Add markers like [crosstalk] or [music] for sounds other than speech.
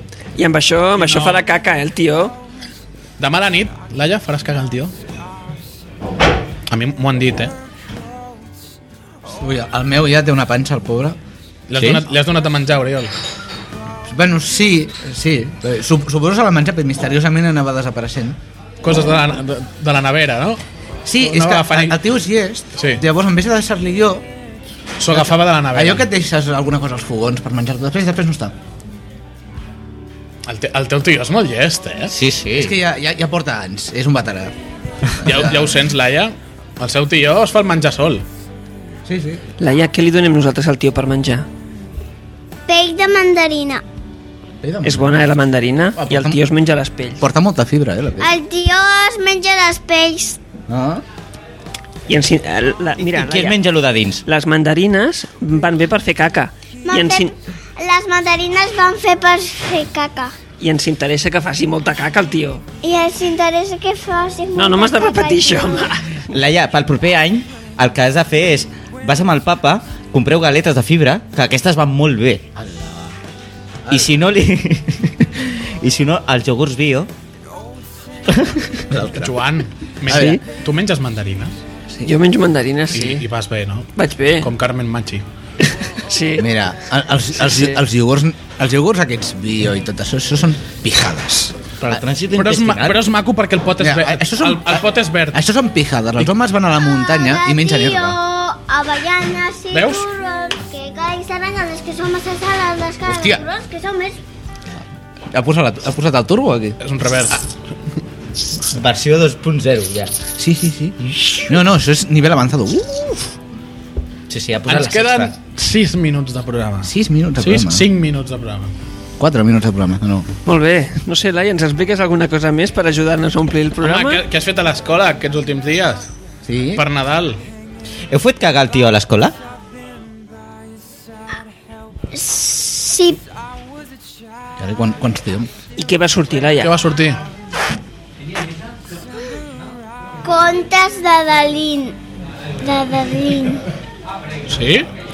I amb això, amb això farà caca, eh, el tio. Demà a la nit, Laia, faràs cagar el tio? A mi m'ho han dit, eh? Ui, el meu ja té una panxa, el pobre. L'has Sí? donat, li has donat a menjar, Oriol. Bueno, sí, sí. Eh, Sup suposo que se la menja, però misteriosament anava desapareixent. Coses de la, de, de la nevera, no? Sí, No, és no, que agafant- el, el tio és llest. Sí. Llavors, en vez de deixar-li jo, S'ho agafava de la nevera. allò que et deixes alguna cosa als fogons per menjar-te després, després no està. El, te, el teu tio és molt llest, eh? Sí, sí. És que ja, ja, ja porta anys, és un veterà. Ja, ja ho sents, Laia? El seu tio es fa el menjar sol. Sí, sí. Laia, què li donem nosaltres al tio per menjar? Pell de mandarina. És bona, eh, la mandarina? Ah, I el porta- tio es menja les pells. Porta molta fibra, eh, la pell. El tio es menja les pells. Ah. I ens, in- eh, la, mira, I qui es Laia, menja lo de dins? les mandarines van bé per fer caca. I M'han ens, in- fet... Les mandarines van fer per fer caca. i ens interessa que faci molta caca el tio. I els interessa que faci... No, no m'has de repetir això, home. Laia, pel proper any el que has de fer és vas amb el papa, compreu galetes de fibra, que aquestes van molt bé. I si no li... [laughs] I si no, els iogurts bio... Joan, menja, Sí? tu menges mandarines Jo menjo mandarines, sí. i, sí. i vas bé, no? Vaig bé, Com Carmen Machi. sí. Mira, els, els, Sí, sí. els, iogurts, els iogurts aquests bio i tot això, això són pijades. Per al trànsit Però és, ma, intestinal. però és maco perquè el pot és Mira, verd. això són- el, el pot és verd. Això són pijades. Els homes van a la muntanya i mengen herba. Avellanes i Veus? turrons, que caigs aranyades, que són massa salades, que Hòstia. turrons, que són més... Ha posat, ha posat el turbo aquí? És un revers. Ah, Versió 2.0, ja. Sí, sí, sí. No, no, això és nivell avançado. Uh, Sí, sí, ha posat Ens la queden sexta. 6 minuts de programa. 6 minuts de 6, programa. 5 minuts de programa. 4 minuts de programa. No, no. Molt bé. No sé, Laia, ens expliques alguna cosa més per ajudar-nos a omplir el Home, programa? què, què has fet a l'escola aquests últims dies? Sí? Per Nadal. Heu fet cagar el tio a l'escola? Sí, Per... Quan, quants tio? I què va sortir, Laia? Què va sortir? contes de Dalín. De [laughs] Dalín. Sí?